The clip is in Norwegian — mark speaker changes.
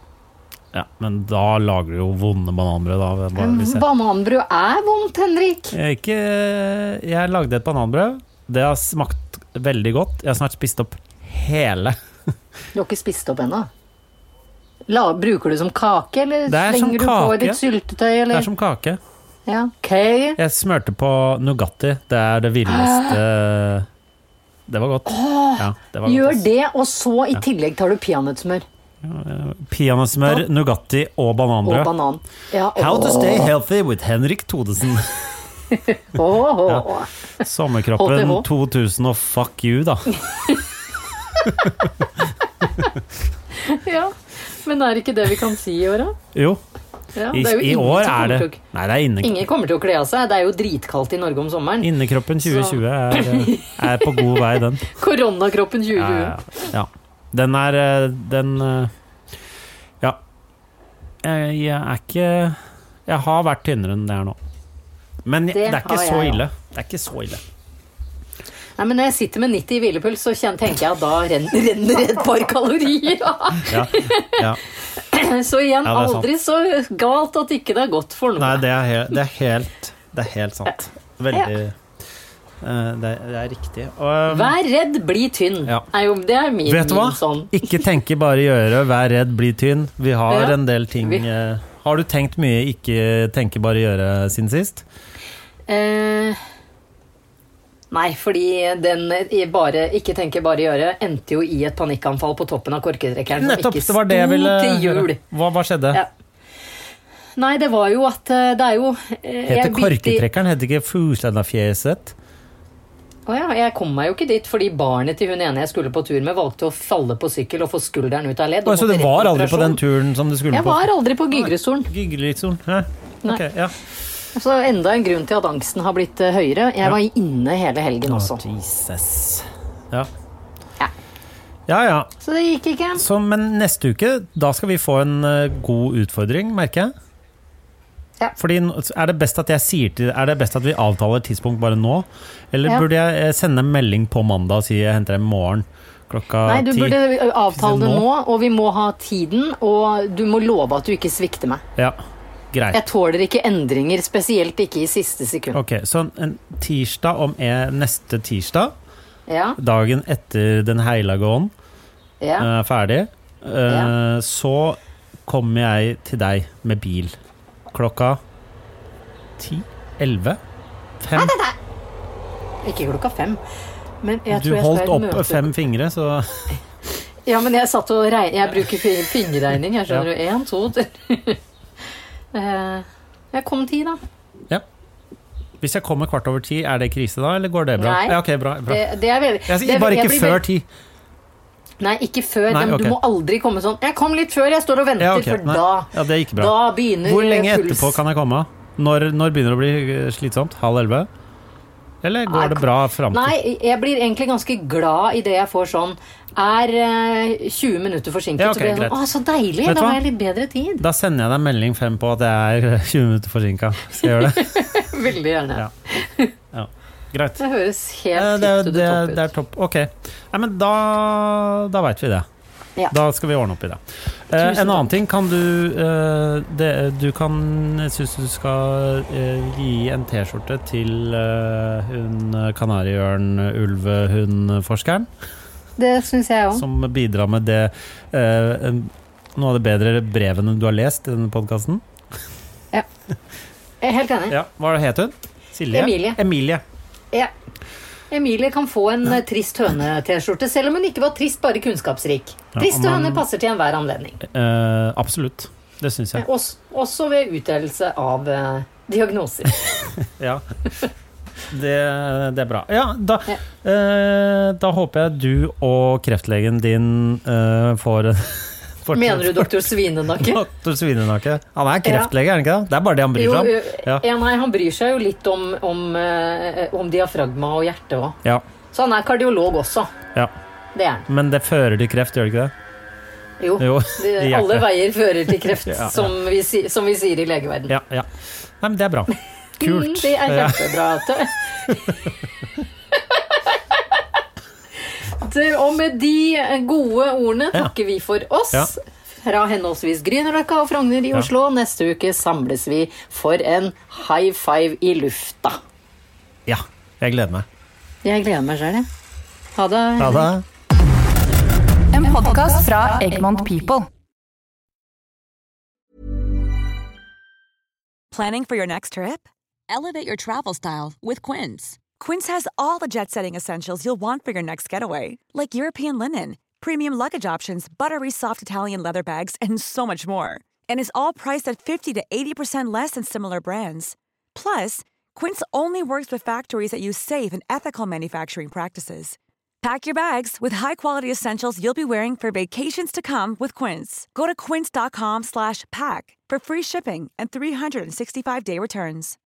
Speaker 1: Ja, men da lager du jo vonde bananbrød, da. Bare, hvis jeg.
Speaker 2: Bananbrød er vondt, Henrik.
Speaker 1: Jeg, er ikke, jeg lagde et bananbrød. Det har smakt veldig godt. Jeg har snart spist opp hele.
Speaker 2: Du har ikke spist opp ennå. La- Bruker du som kake, eller
Speaker 1: Det er som
Speaker 2: slenger du på i
Speaker 1: kake.
Speaker 2: ditt syltetøy?
Speaker 1: Det
Speaker 2: Eller?
Speaker 1: er som kake.
Speaker 2: Ja, ok.
Speaker 1: Jeg smørte på Nugatti. Det er det villeste Det var godt. Ja, det var
Speaker 2: Gjør
Speaker 1: godt. ass.
Speaker 2: det, og så i tillegg tar du peanøttsmør
Speaker 1: Peanøttsmør, Nugatti og
Speaker 2: og
Speaker 1: bananbrød.
Speaker 2: banan. Ja,
Speaker 1: How to
Speaker 2: åh,
Speaker 1: stay healthy with Henrik Thodesen.
Speaker 2: åh, åh.
Speaker 1: Sommerkroppen
Speaker 2: HTH.
Speaker 1: 2000 og fuck you, da.
Speaker 2: Ja. Men er det ikke det vi kan si i år, da?
Speaker 1: Jo,
Speaker 2: Ja,
Speaker 1: i,
Speaker 2: det jo
Speaker 1: i
Speaker 2: ingen
Speaker 1: år er
Speaker 2: som kommer
Speaker 1: det
Speaker 2: til å-
Speaker 1: Nei, det er inne,
Speaker 2: Ingen kommer til å kle av seg. Det er jo dritkaldt i Norge om sommeren.
Speaker 1: innekroppen 2020 er, eh, er på god vei, den.
Speaker 2: Koronakroppen 2020.
Speaker 1: Ja, ja, ja. Den er eh, Den eh, Ja. Eh, Jeg, jeg er ikke Jeg har vært tynnere enn det er nå. Men jeg, det
Speaker 2: Det
Speaker 1: er ikke
Speaker 2: har
Speaker 1: så
Speaker 2: jeg, ja.
Speaker 1: ille. Det er ikke så ille.
Speaker 2: Nei, men Når jeg sitter med 90 i hvilepuls, så kjen- tenker jeg at da renner, renner et par kalorier av.
Speaker 1: Ja. Ja.
Speaker 2: Så
Speaker 1: Ja,
Speaker 2: igjen,
Speaker 1: det er sant.
Speaker 2: aldri så galt at ikke det er godt for noe.
Speaker 1: Nei, det er, he- det er helt Det er helt sant. Veldig eh, det, er, det er riktig. Og, um,
Speaker 2: Vær redd, bli tynn.
Speaker 1: Ja.
Speaker 2: Er jo, det er min,
Speaker 1: Vet du hva?
Speaker 2: min sånn.
Speaker 1: Ikke tenke, bare gjøre. Vær redd, bli tynn. Vi har
Speaker 2: Ja.
Speaker 1: en del ting
Speaker 2: Vi-
Speaker 1: eh, Har du tenkt mye ikke tenke, bare gjøre siden sist?
Speaker 2: Eh, nei, fordi den eh, i bare, ikke tenker bare gjøre endte jo i et panikkanfall på toppen av korketrekkeren. som
Speaker 1: Nettopp!
Speaker 2: ikke
Speaker 1: Det var det jeg
Speaker 2: sto
Speaker 1: ville
Speaker 2: til jul.
Speaker 1: høre. Hva, hva skjedde?
Speaker 2: Ja. Nei, det var jo at eh, det er jo eh,
Speaker 1: Heter
Speaker 2: jeg begynte i-
Speaker 1: korketrekkeren heter ikke Fuslendafjeset?
Speaker 2: Å ja, jeg kom meg jo ikke dit fordi barnet til hun ene jeg skulle på tur med, valgte å falle på sykkel og få skulderen ut av ledd. og
Speaker 1: Så
Speaker 2: måtte
Speaker 1: det
Speaker 2: rett
Speaker 1: var aldri på den
Speaker 2: operasjon.
Speaker 1: turen som du skulle
Speaker 2: Jeg
Speaker 1: på?
Speaker 2: var aldri på Gygrestolen.
Speaker 1: Gyggelitzon. Hæ? Ok, ja.
Speaker 2: Så enda en grunn til at angsten har blitt eh, høyere. Jeg var inne hele helgen
Speaker 1: Å,
Speaker 2: også.
Speaker 1: Jesus. Ja.
Speaker 2: Ja.
Speaker 1: Ja ja.
Speaker 2: Så det gikk ikke.
Speaker 1: Så, men neste uke, da skal vi få en eh, god utfordring, merker jeg.
Speaker 2: Ja.
Speaker 1: Fordi n- er det best at jeg sier til Er det best at vi avtaler tidspunkt bare nå? Eller
Speaker 2: Ja.
Speaker 1: burde jeg eh, sende en melding på mandag og si jeg henter deg i morgen klokka
Speaker 2: Nei, du
Speaker 1: ti?
Speaker 2: burde eh, avtale det
Speaker 1: Nå?
Speaker 2: nå, og vi må ha tiden, og du må love at du ikke svikter meg.
Speaker 1: Ja, greit.
Speaker 2: Jeg tåler ikke endringer, spesielt ikke i siste sekund.
Speaker 1: Ok, så en- en tirsdag om eh, neste tirsdag,
Speaker 2: Ja,
Speaker 1: dagen etter Den hellige ånd
Speaker 2: ja.
Speaker 1: er ferdig, eh,
Speaker 2: Ja.
Speaker 1: så kommer jeg til deg med bil klokka ti? Elleve? Fem?
Speaker 2: Ikke klokka fem. Men jeg
Speaker 1: Du
Speaker 2: tror jeg skal
Speaker 1: holdt
Speaker 2: i et
Speaker 1: opp
Speaker 2: møte.
Speaker 1: fem fingre, så
Speaker 2: Ja, men jeg satt og regn... Jeg bruker fi- fingerregning, jeg skjønner du. Én, to, tre Eh, Jeg kom ti, da.
Speaker 1: Hvis jeg kommer kvart over ti, er det krise da, eller går det bra?
Speaker 2: Nei.
Speaker 1: Ja, ok, bra, bra.
Speaker 2: Det, det er veldig
Speaker 1: Jeg
Speaker 2: det er-
Speaker 1: sier bare
Speaker 2: jeg
Speaker 1: ikke
Speaker 2: blir
Speaker 1: før
Speaker 2: veld-
Speaker 1: ti.
Speaker 2: Nei, ikke før.
Speaker 1: Nei,
Speaker 2: men
Speaker 1: ok.
Speaker 2: Du må aldri komme sånn 'Jeg kom litt før, jeg står og venter',
Speaker 1: Ja, ok.
Speaker 2: for
Speaker 1: Nei.
Speaker 2: da,
Speaker 1: Ja, det gikk bra.
Speaker 2: da begynner
Speaker 1: Hvor lenge
Speaker 2: puls.
Speaker 1: etterpå kan jeg komme? Når, når begynner det å bli eh, slitsomt? Halv elleve? Eller
Speaker 2: Nei,
Speaker 1: går det bra fram til
Speaker 2: Nei, jeg blir egentlig ganske glad i det jeg får sånn Er eh, 20 minutter forsinket,
Speaker 1: Ja, ok,
Speaker 2: så blir jeg
Speaker 1: greit.
Speaker 2: sånn Å, så deilig!
Speaker 1: Vet du
Speaker 2: Da
Speaker 1: hva?
Speaker 2: har jeg litt bedre tid.
Speaker 1: Da sender jeg deg melding fem på at jeg er eh, 20 minutter forsinka. Skal jeg gjøre det?
Speaker 2: Veldig gjerne.
Speaker 1: Ja. Ja. Greit.
Speaker 2: Det høres
Speaker 1: Eh,
Speaker 2: helt
Speaker 1: Det,
Speaker 2: tipp to
Speaker 1: det,
Speaker 2: the top ut.
Speaker 1: det er topp. Ok. Nei, men da, da veit vi det.
Speaker 2: Ja.
Speaker 1: Da skal vi ordne opp i det. Eh,
Speaker 2: Tusen
Speaker 1: en annen
Speaker 2: takk.
Speaker 1: ting kan du eh, det, Du kan Jeg syns du skal eh, gi en T-skjorte til eh, hun kanariørn-ulvehundforskeren,
Speaker 2: Det syns jeg òg.
Speaker 1: som bidrar med det eh, en- noe av det bedre brevene du har lest i denne podkasten.
Speaker 2: Jeg er helt enig.
Speaker 1: Ja. Hva het hun? Silje?
Speaker 2: Emilie.
Speaker 1: Emilie.
Speaker 2: Ja. Emilie kan få en eh, trist høne-T-skjorte, selv om hun ikke var trist, bare kunnskapsrik.
Speaker 1: Ja,
Speaker 2: Trist
Speaker 1: og man-
Speaker 2: høne passer til enhver anledning. Eh,
Speaker 1: Eh, absolutt. Det syns jeg.
Speaker 2: Også, også ved utdelelse av eh, diagnoser.
Speaker 1: Ja. Det, det er bra. Ja, da,
Speaker 2: Ja.
Speaker 1: eh, da håper jeg du og kreftlegen din eh, får får-
Speaker 2: Mener du doktor Svinenakke?
Speaker 1: Doktor Svinenakke. Han er kreftlege, er han ikke det? Det er bare det han bryr
Speaker 2: Jo,
Speaker 1: seg
Speaker 2: jo,
Speaker 1: om. Ja.
Speaker 2: ja, nei, han bryr seg jo litt om, om, eh, om diafragma og hjerte òg.
Speaker 1: Ja,
Speaker 2: Så han er kardiolog også.
Speaker 1: ja.
Speaker 2: Det er han.
Speaker 1: Men det fører til kreft, gjør det ikke det?
Speaker 2: Jo.
Speaker 1: Jo,
Speaker 2: Det,
Speaker 1: i hjertet.
Speaker 2: alle veier fører til kreft,
Speaker 1: Ja, ja.
Speaker 2: Som, vi, si- som vi sier i legeverdenen.
Speaker 1: Ja, ja. Nei, men det er bra. Kult.
Speaker 2: Mm, det er
Speaker 1: Ja.
Speaker 2: kjempebra. Tø- Tø- og med de gode ordene
Speaker 1: Ja.
Speaker 2: takker vi for oss.
Speaker 1: Ja.
Speaker 2: Fra henholdsvis Grünerløkka og Frogner i
Speaker 1: Ja.
Speaker 2: Oslo. Neste uke samles vi for en high five i lufta.
Speaker 1: Ja. Jeg gleder meg.
Speaker 2: Jeg gleder meg sjøl, jeg. Ha det.
Speaker 1: Ha det.
Speaker 3: En podkast fra Egmont People.
Speaker 4: Planning for your next trip? Elevate your travel style with Quince. Quince has all the jet setting essentials you'll want for your next getaway, like European linen, premium luggage options, buttery soft Italian leather bags, and so much more. And is all priced at 50 to 80% less than similar brands. Plus, Quince only works with factories that use safe and ethical manufacturing practices. Pack your bags with high-quality essentials you'll be wearing for vacations to come with Quince. Go to quince.com slash pack for free shipping and 365-day returns.